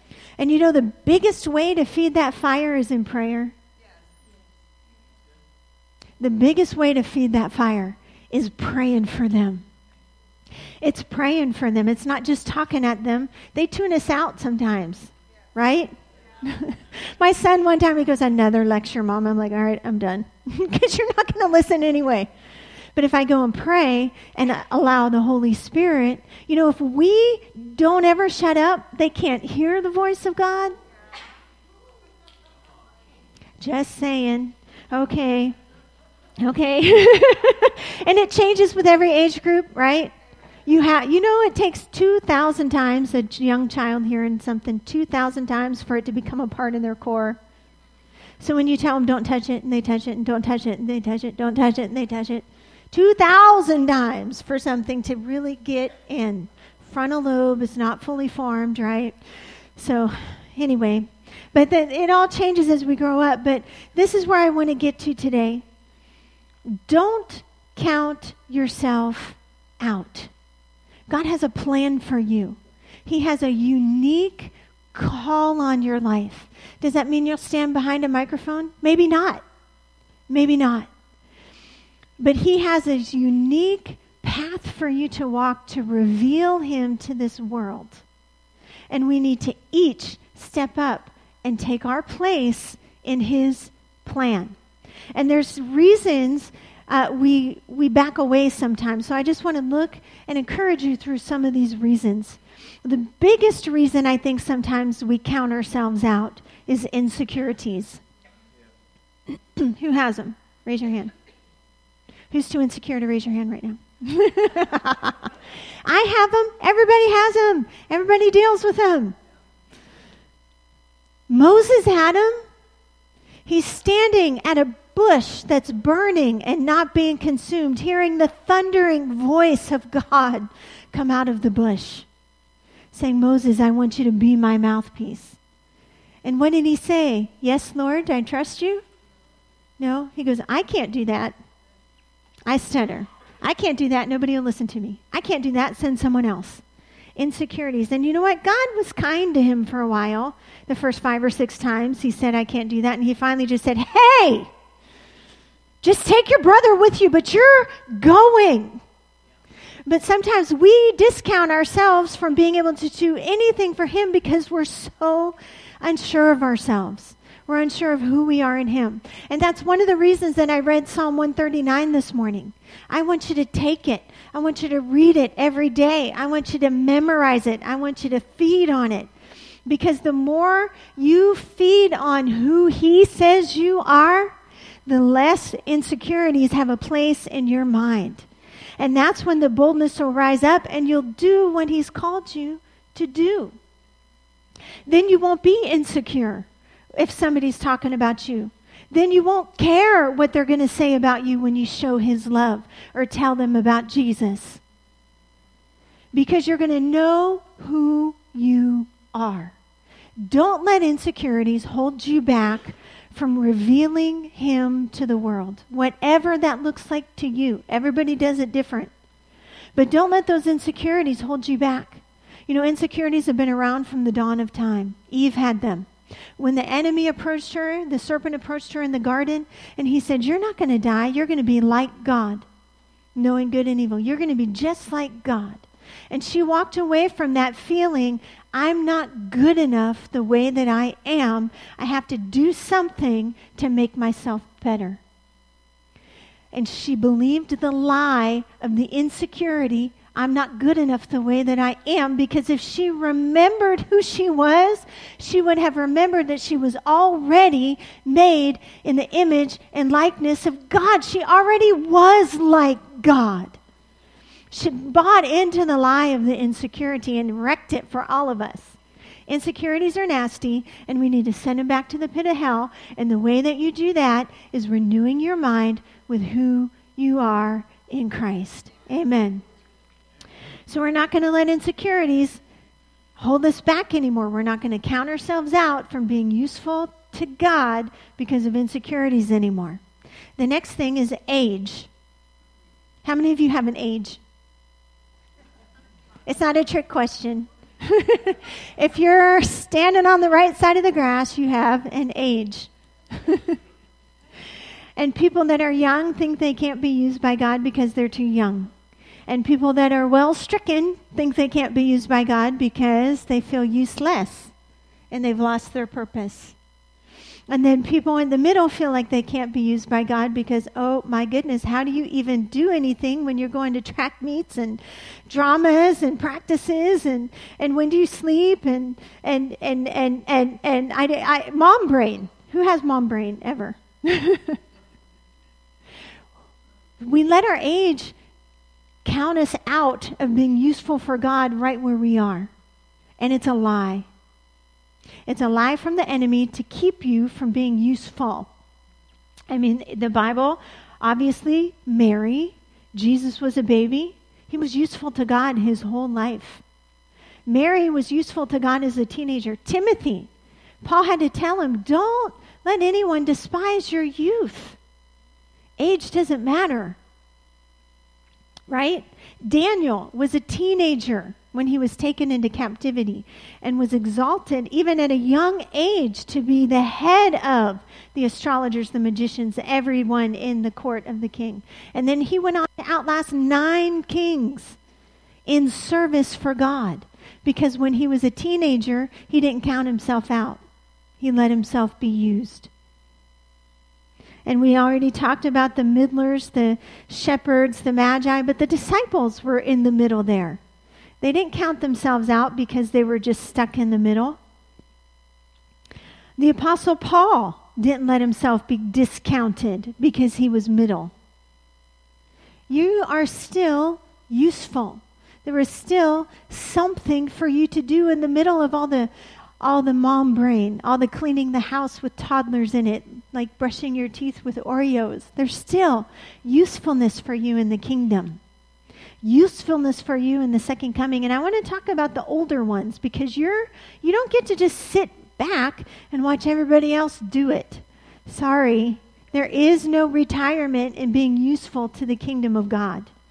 And you know, the biggest way to feed that fire is in prayer. The biggest way to feed that fire is praying for them. It's praying for them. It's not just talking at them. They tune us out sometimes, right? My son, one time, he goes, Another lecture, mom. I'm like, All right, I'm done. Because you're not going to listen anyway. But if I go and pray and allow the Holy Spirit, you know, if we don't ever shut up, they can't hear the voice of God. Just saying. Okay. Okay. and it changes with every age group, right? You have, you know, it takes 2,000 times a young child hearing something, 2,000 times for it to become a part of their core. So when you tell them, don't touch it, and they touch it, and don't touch it, and they touch it, don't touch it, and they touch it, 2,000 times for something to really get in. Frontal lobe is not fully formed, right? So, anyway, but the, it all changes as we grow up. But this is where I want to get to today. Don't count yourself out. God has a plan for you, He has a unique call on your life. Does that mean you'll stand behind a microphone? Maybe not. Maybe not. But He has a unique path for you to walk to reveal Him to this world. And we need to each step up and take our place in His plan. And there's reasons uh, we, we back away sometimes. So I just want to look and encourage you through some of these reasons. The biggest reason I think sometimes we count ourselves out is insecurities. Who has them? Raise your hand. Who's too insecure to raise your hand right now? I have them. Everybody has them. Everybody deals with them. Moses had them. He's standing at a bush that's burning and not being consumed, hearing the thundering voice of God come out of the bush, saying, Moses, I want you to be my mouthpiece. And what did he say? Yes, Lord, I trust you? No. He goes, I can't do that. I stutter. I can't do that. Nobody will listen to me. I can't do that. Send someone else. Insecurities. And you know what? God was kind to him for a while. The first five or six times he said, I can't do that. And he finally just said, Hey, just take your brother with you, but you're going. But sometimes we discount ourselves from being able to do anything for him because we're so unsure of ourselves. We're unsure of who we are in him. And that's one of the reasons that I read Psalm 139 this morning. I want you to take it. I want you to read it every day. I want you to memorize it. I want you to feed on it. Because the more you feed on who he says you are, the less insecurities have a place in your mind. And that's when the boldness will rise up and you'll do what he's called you to do. Then you won't be insecure if somebody's talking about you. Then you won't care what they're going to say about you when you show his love or tell them about Jesus. Because you're going to know who you are. Don't let insecurities hold you back from revealing him to the world, whatever that looks like to you. Everybody does it different. But don't let those insecurities hold you back. You know, insecurities have been around from the dawn of time. Eve had them. When the enemy approached her, the serpent approached her in the garden, and he said, You're not going to die. You're going to be like God, knowing good and evil. You're going to be just like God. And she walked away from that feeling, I'm not good enough the way that I am. I have to do something to make myself better. And she believed the lie of the insecurity I'm not good enough the way that I am because if she remembered who she was, she would have remembered that she was already made in the image and likeness of God. She already was like God. She bought into the lie of the insecurity and wrecked it for all of us. Insecurities are nasty, and we need to send them back to the pit of hell. And the way that you do that is renewing your mind with who you are in Christ. Amen. So we're not going to let insecurities hold us back anymore. We're not going to count ourselves out from being useful to God because of insecurities anymore. The next thing is age. How many of you have an age? It's not a trick question. if you're standing on the right side of the grass, you have an age. and people that are young think they can't be used by God because they're too young. And people that are well stricken think they can't be used by God because they feel useless and they've lost their purpose. And then people in the middle feel like they can't be used by God because, oh my goodness, how do you even do anything when you're going to track meets and dramas and practices and, and when do you sleep and and and and and, and I, I mom brain. Who has mom brain ever? we let our age count us out of being useful for God right where we are. And it's a lie. It's a lie from the enemy to keep you from being useful. I mean, the Bible, obviously, Mary, Jesus was a baby. He was useful to God his whole life. Mary was useful to God as a teenager. Timothy, Paul had to tell him, don't let anyone despise your youth. Age doesn't matter. Right? Daniel was a teenager when he was taken into captivity and was exalted even at a young age to be the head of the astrologers, the magicians, everyone in the court of the king. And then he went on to outlast nine kings in service for God because when he was a teenager, he didn't count himself out, he let himself be used. And we already talked about the middlers, the shepherds, the magi, but the disciples were in the middle there. They didn't count themselves out because they were just stuck in the middle. The Apostle Paul didn't let himself be discounted because he was middle. You are still useful. There is still something for you to do in the middle of all the all the mom brain, all the cleaning the house with toddlers in it, like brushing your teeth with Oreos. There's still usefulness for you in the kingdom. Usefulness for you in the second coming. And I want to talk about the older ones because you're you don't get to just sit back and watch everybody else do it. Sorry. There is no retirement in being useful to the kingdom of God.